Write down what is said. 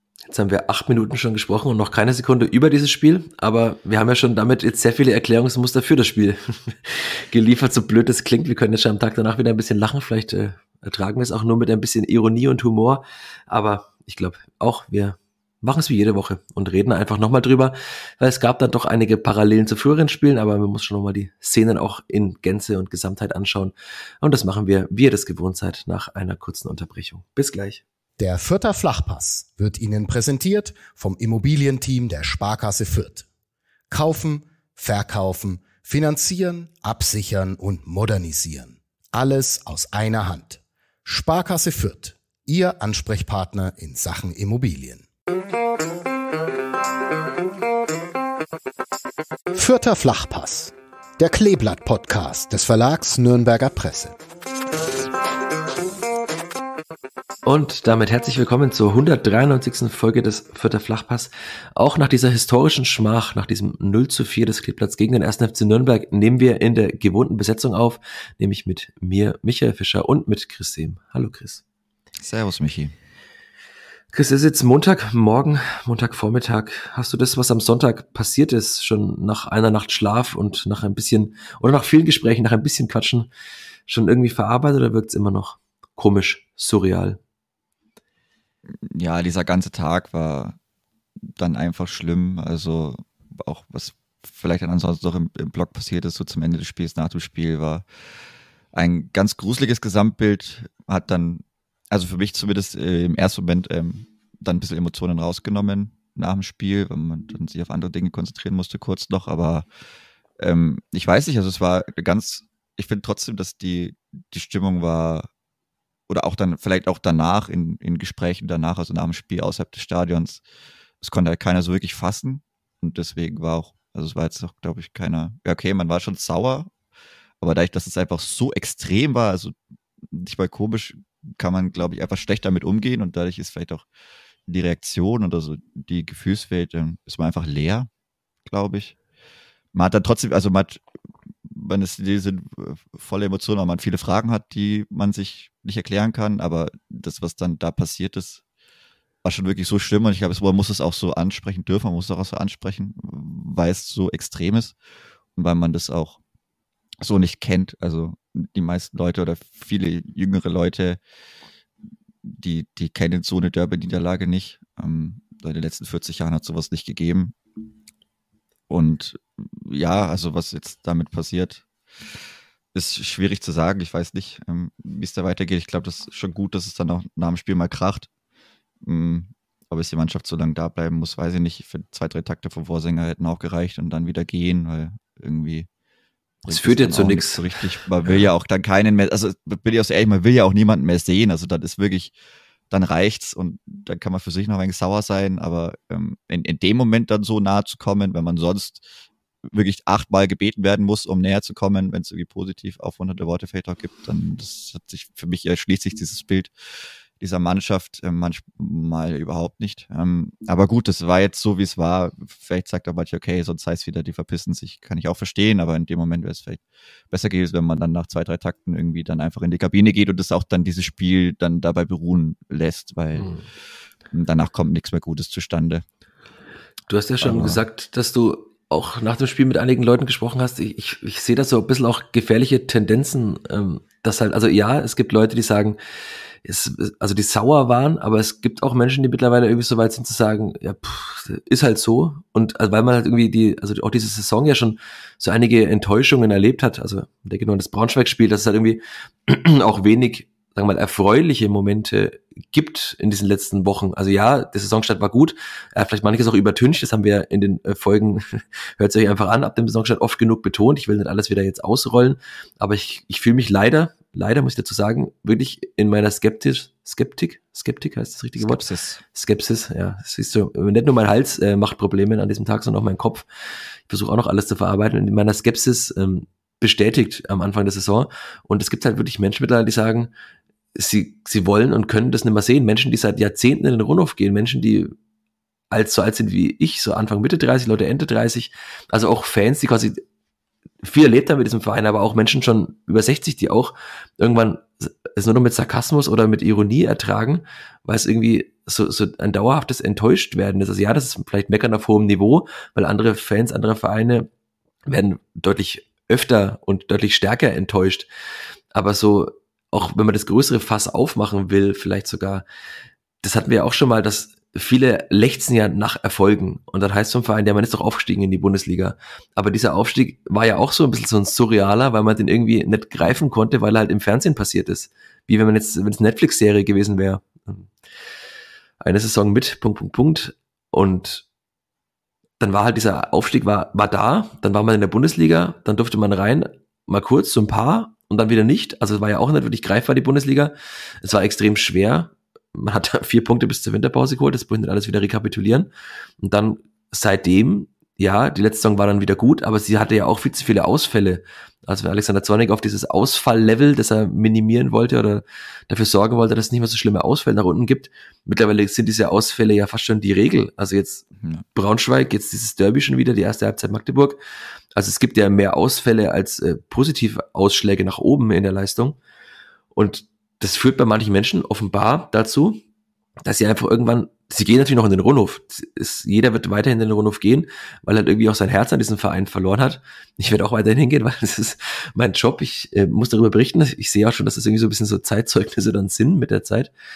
Jetzt haben wir acht Minuten schon gesprochen und noch keine Sekunde über dieses Spiel, aber wir haben ja schon damit jetzt sehr viele Erklärungsmuster für das Spiel geliefert, so blöd es klingt. Wir können jetzt schon am Tag danach wieder ein bisschen lachen, vielleicht äh, ertragen wir es auch nur mit ein bisschen Ironie und Humor, aber ich glaube auch, wir machen es wie jede Woche und reden einfach nochmal drüber, weil es gab dann doch einige Parallelen zu früheren Spielen, aber man muss schon nochmal die Szenen auch in Gänze und Gesamtheit anschauen und das machen wir, wie ihr das gewohnt seid, nach einer kurzen Unterbrechung. Bis gleich. Der Fürther Flachpass wird Ihnen präsentiert vom Immobilienteam der Sparkasse Fürth. Kaufen, verkaufen, finanzieren, absichern und modernisieren. Alles aus einer Hand. Sparkasse Fürth. Ihr Ansprechpartner in Sachen Immobilien. Fürther Flachpass. Der Kleeblatt-Podcast des Verlags Nürnberger Presse. Und damit herzlich willkommen zur 193. Folge des Vierter Flachpass. Auch nach dieser historischen Schmach, nach diesem 0 zu 4 des Kleeblatts gegen den 1. FC Nürnberg, nehmen wir in der gewohnten Besetzung auf, nämlich mit mir, Michael Fischer und mit Chris Sehm. Hallo Chris. Servus Michi. Chris, ist jetzt Montagmorgen, Montagvormittag. Hast du das, was am Sonntag passiert ist, schon nach einer Nacht Schlaf und nach ein bisschen, oder nach vielen Gesprächen, nach ein bisschen Quatschen, schon irgendwie verarbeitet oder wirkt es immer noch komisch, surreal? Ja, dieser ganze Tag war dann einfach schlimm. Also auch was vielleicht dann ansonsten noch im, im Block passiert ist, so zum Ende des Spiels, nach dem Spiel, war ein ganz gruseliges Gesamtbild, hat dann, also für mich zumindest äh, im ersten Moment ähm, dann ein bisschen Emotionen rausgenommen nach dem Spiel, weil man dann sich auf andere Dinge konzentrieren musste, kurz noch, aber ähm, ich weiß nicht, also es war ganz, ich finde trotzdem, dass die, die Stimmung war, oder auch dann, vielleicht auch danach, in, in Gesprächen danach, also nach dem Spiel außerhalb des Stadions, es konnte halt keiner so wirklich fassen. Und deswegen war auch, also es war jetzt auch, glaube ich, keiner, ja okay, man war schon sauer, aber dadurch, dass es einfach so extrem war, also nicht mal komisch, kann man, glaube ich, einfach schlecht damit umgehen. Und dadurch ist vielleicht auch die Reaktion oder so die Gefühlswelt, ähm, ist man einfach leer, glaube ich. Man hat dann trotzdem, also man hat, man ist, sind voller Emotionen, weil man viele Fragen hat, die man sich nicht erklären kann, aber das, was dann da passiert ist, war schon wirklich so schlimm und ich glaube, man muss es auch so ansprechen dürfen, man muss es auch so ansprechen, weil es so extrem ist und weil man das auch so nicht kennt. Also die meisten Leute oder viele jüngere Leute, die, die kennen so eine Derby-Niederlage nicht. Ähm, in den letzten 40 Jahren hat sowas nicht gegeben. Und ja, also was jetzt damit passiert, ist schwierig zu sagen. Ich weiß nicht, ähm, wie es da weitergeht. Ich glaube, das ist schon gut, dass es dann auch nach dem Spiel mal kracht. Ähm, ob es die Mannschaft so lange da bleiben muss, weiß ich nicht. Für zwei, drei Takte vom Vorsänger hätten auch gereicht und dann wieder gehen, weil irgendwie es führt jetzt zu nichts. So richtig. Man will ja. ja auch dann keinen mehr, also bin ich auch so ehrlich, man will ja auch niemanden mehr sehen. Also das ist wirklich, dann reicht's und dann kann man für sich noch ein wenig sauer sein, aber ähm, in, in dem Moment dann so nahe zu kommen, wenn man sonst wirklich achtmal gebeten werden muss, um näher zu kommen, wenn es irgendwie positiv aufwunderte Worte vielleicht auch gibt, dann das hat sich für mich erschließt sich dieses Bild dieser Mannschaft äh, manchmal überhaupt nicht. Ähm, aber gut, das war jetzt so, wie es war. Vielleicht sagt er manchmal, okay, sonst heißt wieder, die verpissen sich, kann ich auch verstehen, aber in dem Moment wäre es vielleicht besser gewesen, wenn man dann nach zwei, drei Takten irgendwie dann einfach in die Kabine geht und das auch dann dieses Spiel dann dabei beruhen lässt, weil mhm. danach kommt nichts mehr Gutes zustande. Du hast ja schon aber gesagt, dass du auch nach dem Spiel mit einigen Leuten gesprochen hast. Ich, ich, ich sehe da so ein bisschen auch gefährliche Tendenzen, ähm, dass halt, also ja, es gibt Leute, die sagen, es, also die sauer waren, aber es gibt auch Menschen, die mittlerweile irgendwie so weit sind zu sagen, ja, pff, ist halt so. Und also weil man halt irgendwie die, also auch diese Saison ja schon so einige Enttäuschungen erlebt hat, also denke nur an das Braunschweig-Spiel, dass es halt irgendwie auch wenig, sagen wir mal, erfreuliche Momente gibt in diesen letzten Wochen. Also ja, der Saisonstart war gut, er hat vielleicht manches auch übertüncht, das haben wir in den äh, Folgen, hört es euch einfach an, ab dem Saisonstart oft genug betont. Ich will nicht alles wieder jetzt ausrollen, aber ich, ich fühle mich leider leider muss ich dazu sagen, wirklich in meiner Skeptisch, Skeptik, Skeptik heißt das richtige Skepsis. Wort? Skepsis, ja. Siehst du, nicht nur mein Hals äh, macht Probleme an diesem Tag, sondern auch mein Kopf. Ich versuche auch noch alles zu verarbeiten und in meiner Skepsis ähm, bestätigt am Anfang der Saison. Und es gibt halt wirklich Menschen mittlerweile, die sagen, sie, sie wollen und können das nicht mehr sehen. Menschen, die seit Jahrzehnten in den Rundhof gehen, Menschen, die als so alt sind wie ich, so Anfang Mitte 30, Leute Ende 30, also auch Fans, die quasi viel erlebt haben mit diesem Verein, aber auch Menschen schon über 60, die auch irgendwann es nur noch mit Sarkasmus oder mit Ironie ertragen, weil es irgendwie so, so ein dauerhaftes Enttäuschtwerden ist. Also ja, das ist vielleicht Meckern auf hohem Niveau, weil andere Fans, andere Vereine werden deutlich öfter und deutlich stärker enttäuscht. Aber so, auch wenn man das größere Fass aufmachen will, vielleicht sogar, das hatten wir ja auch schon mal, dass viele lechzen ja nach Erfolgen. Und dann heißt zum Verein, der man ist doch aufgestiegen in die Bundesliga. Aber dieser Aufstieg war ja auch so ein bisschen so ein surrealer, weil man den irgendwie nicht greifen konnte, weil er halt im Fernsehen passiert ist. Wie wenn man jetzt, wenn es Netflix-Serie gewesen wäre. Eine Saison mit, Punkt, Punkt, Punkt. Und dann war halt dieser Aufstieg war, war da, dann war man in der Bundesliga, dann durfte man rein, mal kurz, so ein paar und dann wieder nicht. Also es war ja auch nicht wirklich greifbar, die Bundesliga. Es war extrem schwer man hat vier Punkte bis zur Winterpause geholt, das wollen wir alles wieder rekapitulieren. Und dann seitdem, ja, die letzte Saison war dann wieder gut, aber sie hatte ja auch viel zu viele Ausfälle. Also wenn Alexander Zornig auf dieses Ausfalllevel, das er minimieren wollte oder dafür sorgen wollte, dass es nicht mehr so schlimme Ausfälle nach unten gibt, mittlerweile sind diese Ausfälle ja fast schon die Regel. Also jetzt ja. Braunschweig, jetzt dieses Derby schon wieder, die erste Halbzeit Magdeburg. Also es gibt ja mehr Ausfälle als äh, positive Ausschläge nach oben in der Leistung. Und das führt bei manchen Menschen offenbar dazu, dass sie einfach irgendwann, sie gehen natürlich noch in den Rundhof. Es, jeder wird weiterhin in den Rundhof gehen, weil er irgendwie auch sein Herz an diesem Verein verloren hat. Ich werde auch weiterhin hingehen, weil das ist mein Job. Ich äh, muss darüber berichten. Ich sehe auch schon, dass das irgendwie so ein bisschen so Zeitzeugnisse dann sind mit der Zeit.